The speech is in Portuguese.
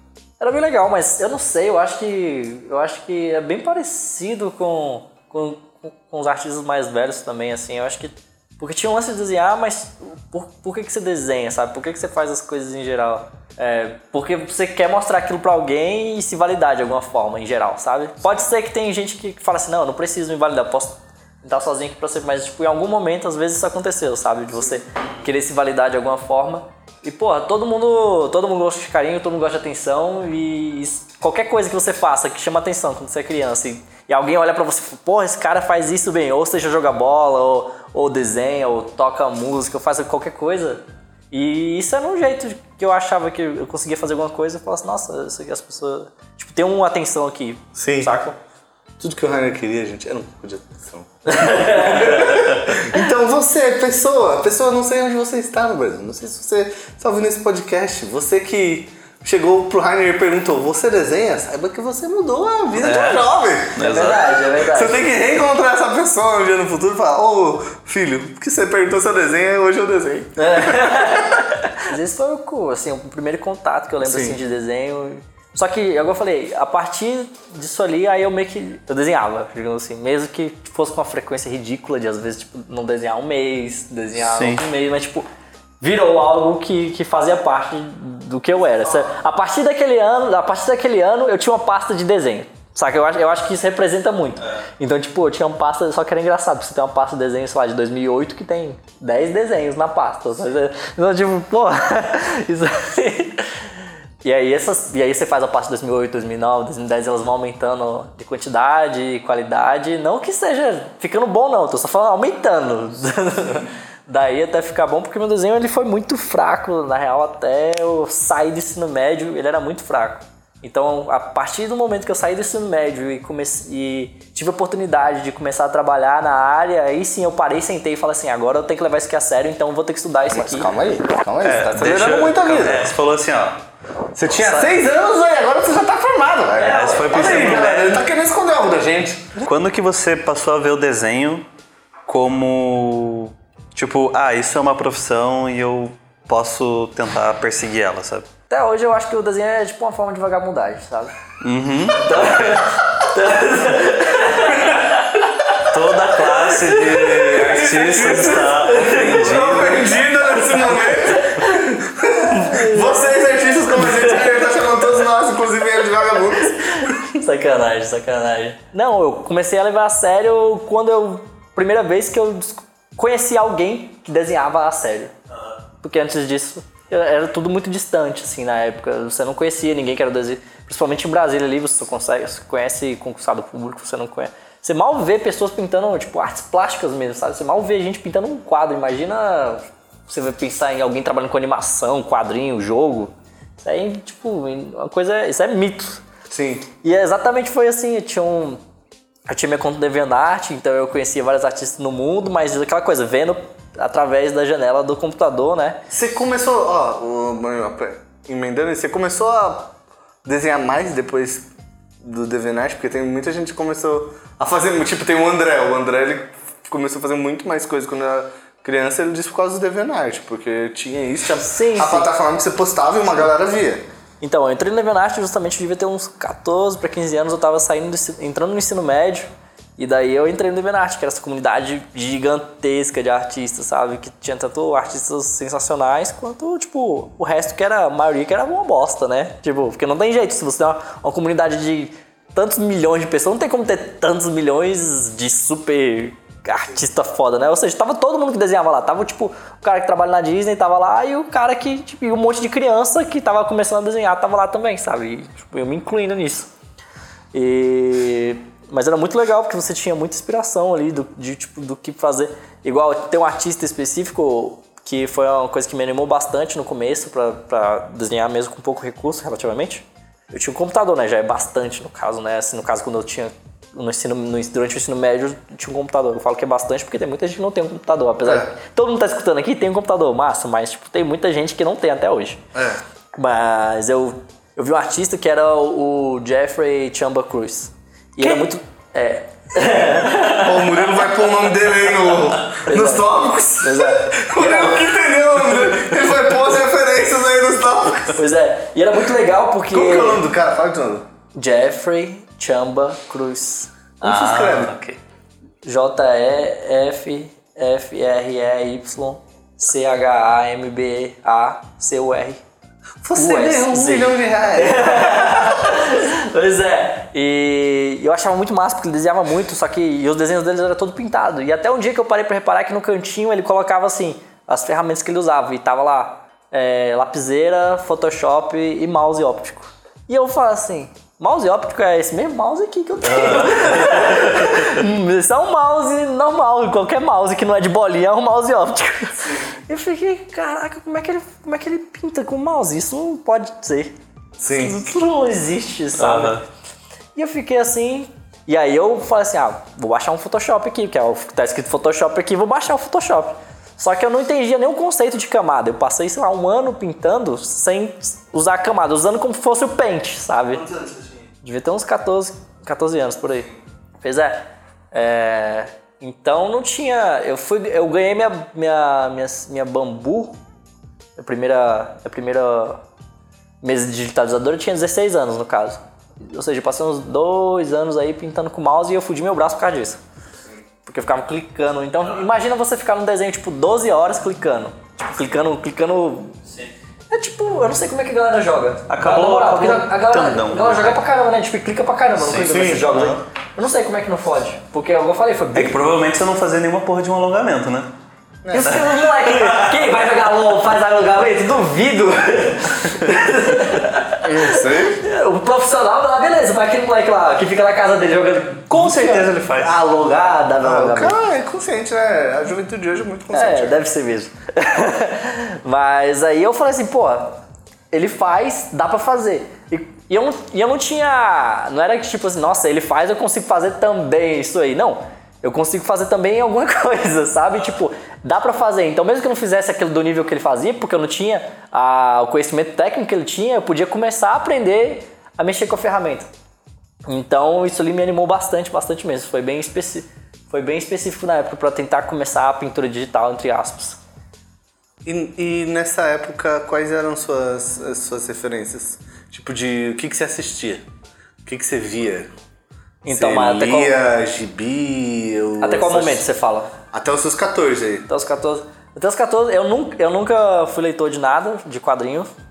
Era bem legal, mas eu não sei, eu acho que. Eu acho que é bem parecido com, com, com os artistas mais velhos também, assim. Eu acho que. Porque tinha um lance de desenhar, mas por, por que, que você desenha, sabe? Por que, que você faz as coisas em geral? É, porque você quer mostrar aquilo para alguém e se validar de alguma forma, em geral, sabe? Pode ser que tem gente que fala assim, não, eu não preciso me validar, posso estar sozinho aqui pra você, mas tipo, em algum momento, às vezes isso aconteceu, sabe? De você querer se validar de alguma forma. E, porra, todo mundo, todo mundo gosta de carinho, todo mundo gosta de atenção e qualquer coisa que você faça que chama atenção quando você é criança e, e alguém olha para você e fala, porra, esse cara faz isso bem, ou seja, joga bola, ou, ou desenha, ou toca música, ou faz qualquer coisa, e isso era um jeito que eu achava que eu conseguia fazer alguma coisa e falasse, nossa, isso aqui as pessoas. Tipo, tem uma atenção aqui. Sim. Saca? Tudo que o Rainer queria, gente, era um pouco de atenção. então você, pessoa, pessoa, não sei onde você está no Brasil. Não sei se você está ouvindo esse podcast. Você que chegou pro Rainer e perguntou: Você desenha? Saiba que você mudou a vida é. de um é. jovem. É verdade, é verdade. Você tem que reencontrar essa pessoa um dia no futuro e falar: Ô oh, filho, que você perguntou se eu desenho, hoje eu desenho. É. Às vezes foi o, assim, o primeiro contato que eu lembro assim, de desenho. Só que, agora eu falei, a partir disso ali, aí eu meio que. Eu desenhava, digamos assim. Mesmo que fosse com uma frequência ridícula de às vezes, tipo, não desenhar um mês, desenhar Sim. um mês, mas tipo virou algo que, que fazia parte do que eu era. A partir daquele ano, a partir daquele ano, eu tinha uma pasta de desenho. Saca? Eu acho, eu acho que isso representa muito. É. Então, tipo, eu tinha uma pasta, só que era engraçado, porque você tem uma pasta de desenho, sei lá, de 2008 que tem 10 desenhos na pasta. Então, tipo, pô, isso aí. E aí, essas, e aí você faz a parte de 2008, 2009, 2010, elas vão aumentando de quantidade e qualidade. Não que seja ficando bom, não, tô só falando aumentando. Daí até ficar bom, porque meu desenho ele foi muito fraco, na real, até eu sair do ensino médio, ele era muito fraco. Então, a partir do momento que eu saí do ensino médio e, comecei, e tive a oportunidade de começar a trabalhar na área, aí sim eu parei, sentei e falei assim: agora eu tenho que levar isso aqui a sério, então eu vou ter que estudar isso Mas aqui. Calma aí, calma aí, é, você tá acelerando muito a vida. É, você falou assim: ó. Você tinha seis anos, e agora você já tá formado. É, você foi pro ensino médio. Ele tá querendo esconder algo da gente. Quando que você passou a ver o desenho como Tipo, ah, isso é uma profissão e eu posso tentar perseguir ela, sabe? Até hoje eu acho que o desenho é tipo uma forma de vagabundagem, sabe? Uhum. Toda classe de artistas está ofendida. ofendida nesse momento. Vocês, inclusive eu, de vagabundos. Sacanagem, sacanagem. Não, eu comecei a levar a sério quando eu. Primeira vez que eu conheci alguém que desenhava a sério. Porque antes disso, era tudo muito distante, assim, na época. Você não conhecia ninguém que era desenho. Principalmente em Brasília ali, você consegue, você conhece concursado público, você não conhece. Você mal vê pessoas pintando, tipo, artes plásticas mesmo, sabe? Você mal vê gente pintando um quadro. Imagina você vai pensar em alguém trabalhando com animação, quadrinho, jogo. Isso aí, tipo, uma coisa. Isso é mito. Sim. E exatamente foi assim, eu tinha um. Eu tinha minha conta do DeviantArt, então eu conhecia vários artistas no mundo, mas aquela coisa, vendo através da janela do computador, né? Você começou, ó, emendando, você começou a desenhar mais depois do DeviantArt, porque tem muita gente que começou a fazer, tipo, tem o André, o André ele começou a fazer muito mais coisas quando era criança, ele disse por causa do DeviantArt, porque tinha isso, tinha Sim, a sim. plataforma que você postava e uma galera via. Então, eu entrei no DeviantArt justamente, eu devia ter uns 14 para 15 anos, eu tava saindo entrando no ensino médio, e daí eu entrei no DeviantArt, que era essa comunidade gigantesca de artistas, sabe? Que tinha tanto artistas sensacionais, quanto, tipo, o resto que era, a maioria que era uma bosta, né? Tipo, porque não tem jeito, se você tem uma, uma comunidade de tantos milhões de pessoas, não tem como ter tantos milhões de super artista foda, né? Ou seja, tava todo mundo que desenhava lá. Tava, tipo, o cara que trabalha na Disney tava lá e o cara que, tipo, e um monte de criança que tava começando a desenhar tava lá também, sabe? E, tipo, eu me incluindo nisso. E... Mas era muito legal porque você tinha muita inspiração ali do, de, tipo, do que fazer. Igual tem um artista específico que foi uma coisa que me animou bastante no começo pra desenhar mesmo com pouco recurso, relativamente. Eu tinha um computador, né? Já é bastante no caso, né? Assim, no caso, quando eu tinha. No ensino, no- durante o ensino médio, tinha um computador. Eu falo que é bastante porque tem muita gente que não tem um computador. Apesar É. de. Todo mundo tá escutando aqui tem um computador, massa, mas tipo, tem muita gente que não tem até hoje. É. Mas eu, eu vi um artista que era o, Jeffrey Chamba Cruz. E ele é muito. É. Ó, o Murilo vai pôr o nome dele aí no, nos tópicos. Pois é. O Murilo que entendeu. Ele vai pôr as referências aí nos tópicos. Pois é. E era muito legal porque. Como que é o nome do cara? Fala de novo. Jeffrey Chamba Cruz. Como se escreve? ok. J-E-F-F-R-E-Y-C-H-A-M-B-A-C-U-R. Você ganhou um milhão de reais. Pois é. E eu achava muito massa porque ele desenhava muito, só que os desenhos deles eram todo pintado. E até um dia que eu parei pra reparar que no cantinho ele colocava assim as ferramentas que ele usava e tava lá é, lapiseira, Photoshop e mouse óptico. E eu falo assim, mouse óptico é esse mesmo mouse aqui que eu tenho. Esse é um mouse normal, qualquer mouse que não é de bolinha é um mouse óptico. Eu fiquei, caraca, como é que ele, como é que ele pinta com mouse? Isso não pode ser. Sim. Isso não existe, sabe? E eu fiquei assim. E aí eu falei assim: ah, vou baixar um Photoshop aqui, que é o, tá escrito Photoshop aqui, vou baixar o Photoshop. Só que eu não entendia nenhum conceito de camada. Eu passei, sei lá, um ano pintando sem usar camada, usando como se fosse o Paint, sabe? Quantos anos? Devia ter uns 14, 14 anos por aí. Pois é. É, Então não tinha. Eu fui. Eu ganhei minha, minha, minha, minha bambu. A primeira. A primeira mesa digitalizadora eu tinha 16 anos, no caso. Ou seja, eu passei uns dois anos aí pintando com mouse e eu fudi meu braço por causa disso. Porque eu ficava clicando. Então, imagina você ficar num desenho, tipo, 12 horas clicando. Tipo, clicando, clicando. É tipo, eu não sei como é que a galera joga. Acabou- Na moral, porque acabou a galera, tandão. a galera joga pra caramba, né? Tipo, clica pra caramba, não clica sim, nesses jogos aí. Eu não sei como é que não fode. Porque, como eu falei, foi É bem. que provavelmente você não fazia nenhuma porra de um alongamento, né? Isso que moleque, quem vai jogar LOL faz alongamento? Duvido. Sei. O profissional lá, beleza, mas aquele moleque lá que fica na casa dele jogando. Com certeza ele faz. Alongada, não. Ah, o cara é consciente, né? A juventude de hoje é muito consciente. É, deve ser mesmo. Mas aí eu falei assim, pô, ele faz, dá pra fazer. E, e eu, e eu não tinha. Não era que tipo assim, nossa, ele faz, eu consigo fazer também isso aí. Não. Eu consigo fazer também alguma coisa, sabe? Tipo, dá pra fazer. Então, mesmo que eu não fizesse aquilo do nível que ele fazia, porque eu não tinha a- o conhecimento técnico que ele tinha, eu podia começar a aprender a mexer com a ferramenta. Então, isso ali me animou bastante, bastante mesmo. Foi bem, especi foi bem específico na época pra tentar começar a pintura digital, entre aspas. E, e nessa época, quais eram suas, as suas referências? Tipo, de o que, que você assistia? O que, que você via? Então, você mas até qual- lia gibi? ou Até qual essas- momento você fala? Até os seus 14 aí. Até os 14. Até os 14, eu nunca, eu nunca fui leitor de nada, de quadrinho.